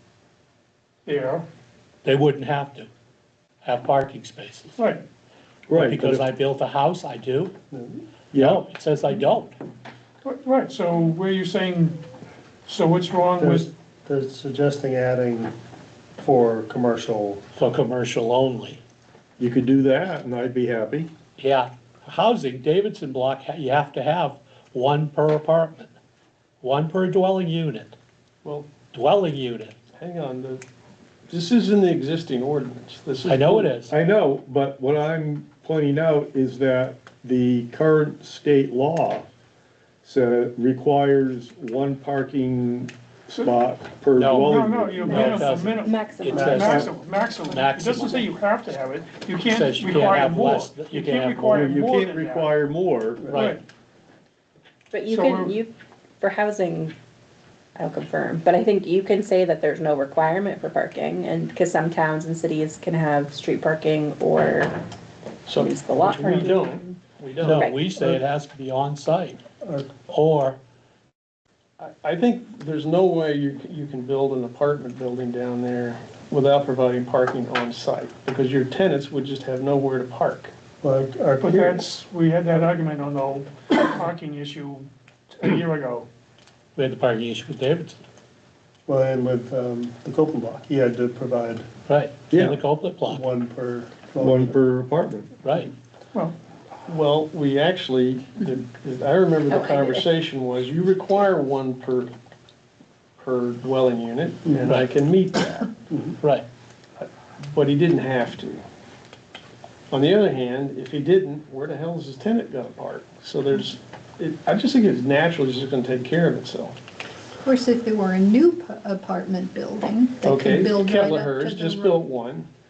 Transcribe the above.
there, They wouldn't have to have parking spaces. right, Right. Because but I built a house, I do. if- Yeah, No, it says I don't. right, so where you saying, so what's wrong They're, with, they're suggesting adding for commercial, For commercial only. you could do that and I'd be happy. Yeah, housing, Davidson block, you have to have one per apartment, one per dwelling unit, Well, dwelling unit. hang on, the, this is in the existing ordinance, this is. I know it is. I know, but what I'm pointing out is that the current state law so requires one parking spot No. per no, dwelling. no, you No, it minimum, doesn't. minimum, It Maximum. says, maximum, maximum. It Maximum. doesn't say you have to have it, you Says can't you can't require have more. less than- You can't require You more can't than that. require more. right, But you So can, we're- you, for housing, I'll confirm, but I think you can say that there's no requirement for parking and, because some towns and cities can have street parking or So, It's the lot. which we don't, we don't. no, we say it has to be on site Uh, or I- I think there's no way you, you can build an apartment building down there without providing parking on site, because your tenants would just have nowhere to park. like, our But peers. that's, we had that argument on the whole parking issue a year ago. we had the parking issue with Davidson, Well, and with, um, the Copeland block, he had to provide right? Yeah. In the Copeland block, one per. One per apartment. right. Well, Well, we actually, the- the- I remember the Okay. conversation was, you require one per, per dwelling unit, and I can meet that. Right, But he didn't have to. On the other hand, if he didn't, where the hell is his tenant gonna park? So there's, it, I just think it's natural, it's just gonna take care of itself. Of course, if there were a new p- apartment building that Okay, could build right up Kettlehurst to the just built road. one,